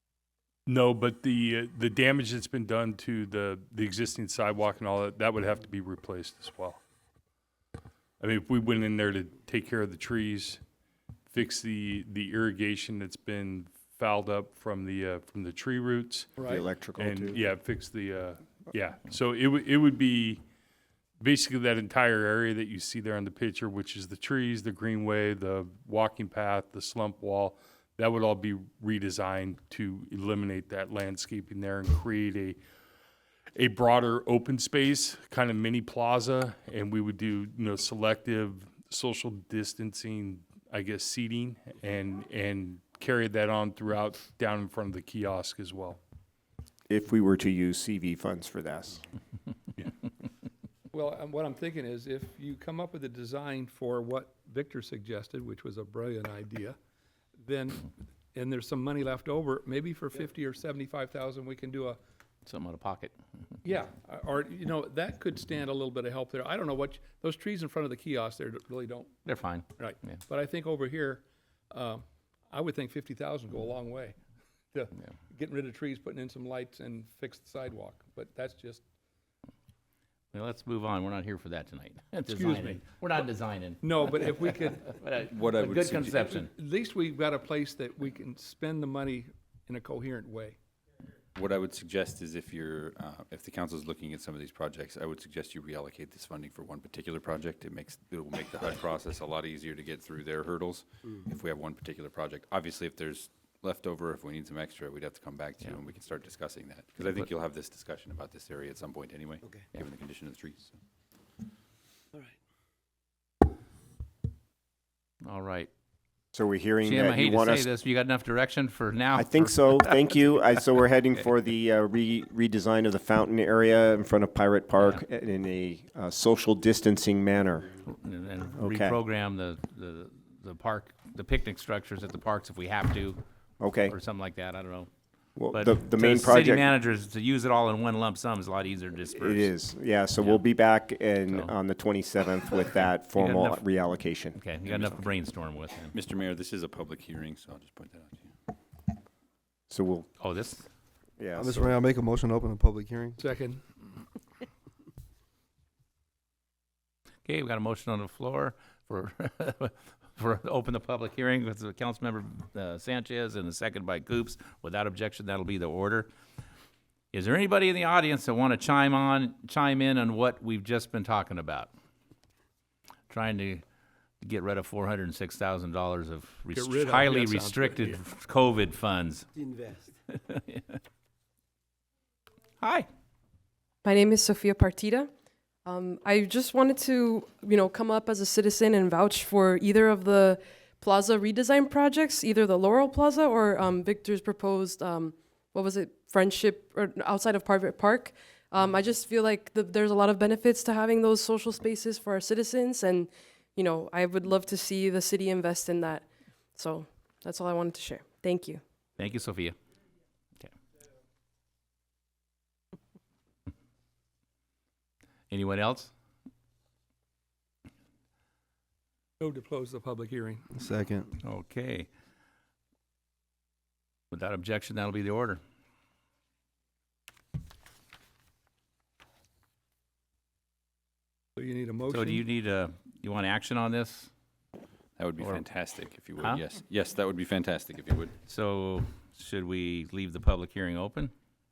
No, but the, uh, the damage that's been done to the, the existing sidewalk and all that, that would have to be replaced as well. I mean, if we went in there to take care of the trees, fix the, the irrigation that's been fouled up from the, uh, from the tree roots. The Right? electrical And, too. yeah, fix the, uh, yeah, so it would, it would be basically that entire area that you see there on the picture, which is the trees, the greenway, the walking path, the slump wall. That would all be redesigned to eliminate that landscaping there and create a, a broader open space, kind of mini plaza, and we would do, you know, selective social distancing, I guess, seating, and, and carry that on throughout, down in front of the kiosk as well. If we were to use CV funds for this. Well, and what I'm thinking is if you come up with a design for what Victor suggested, which was a brilliant idea, then, and there's some money left over, maybe for fifty or seventy-five thousand, we can do a, Something out of pocket. yeah, or, you know, that could stand a little bit of help there. I don't know what, you- those trees in front of the kiosk there really don't They're fine. Right, Yeah. but I think over here, um, I would think fifty thousand go a long way. to Getting rid of trees, putting in some lights and fix the sidewalk, but that's just, Well, let's move on. We're not here for that tonight. Excuse me. Designing. We're not designing. no, but if we could, But a, What I a would good suggest- conception. at least we've got a place that we can spend the money in a coherent way. What I would suggest is if you're, uh, if the council's looking at some of these projects, I would suggest you reallocate this funding for one particular project. It makes, it will make the HUD process a lot easier to get through their hurdles if we have one particular project. Obviously, if there's leftover, if we need some extra, we'd have to come back to you and we can start discussing that. Because I think you'll have this discussion about this area at some point anyway, given the condition of the trees. All right. So we're hearing Jim, I that you hate want to us. say this. You got enough direction for now? I think for- so, thank you. I, so we're heading for the uh, re- redesign of the fountain area in front of Pirate Park in a uh, social distancing manner. And and Okay. reprogram the, the, the park, the picnic structures at the parks if we have to, Okay, or something like that. I don't know. well, But the, the to main City project, managers, to use it all in one lump sum is a lot easier to disperse. it is, yeah, so we'll be back in, So- on the twenty-seventh with that formal enough- reallocation. Okay, you got enough to brainstorm with then. Mr. Mayor, this is a public hearing, so I'll just point that out to you. So we'll, Oh, this, yeah, Mr. so- Uh, Mayor, I'll make a motion to open a public hearing. Second, okay, we got a motion on the floor for, for, open the public hearing with the Councilmember uh, Sanchez and a second by Coops. Without objection, that'll be the order. Is there anybody in the audience that want to chime on, chime in on what we've just been talking about? Trying to get rid of four hundred and six thousand dollars of Get rest- rid of, yeah, highly sounds good, restricted yeah. COVID funds. Invest. Hi. My name is Sofia Partida. Um, I just wanted to, you know, come up as a citizen and vouch for either of the plaza redesign projects, either the Laurel Plaza or um, Victor's proposed, um, what was it, Friendship or outside of Private Park. Um, I just feel like the, there's a lot of benefits to having those social spaces for our citizens, and you know, I would love to see the city invest in that. So that's all I wanted to share. Thank you. Thank you, Sophia. Okay. Anyone else? move to close the public hearing. Second. Okay. Without objection, that'll be the order. So you need a motion? So do you need a, you want action on this? That would be Or- fantastic if you Huh? would, yes. Yes, that would be fantastic if you would. So should we leave the public hearing open?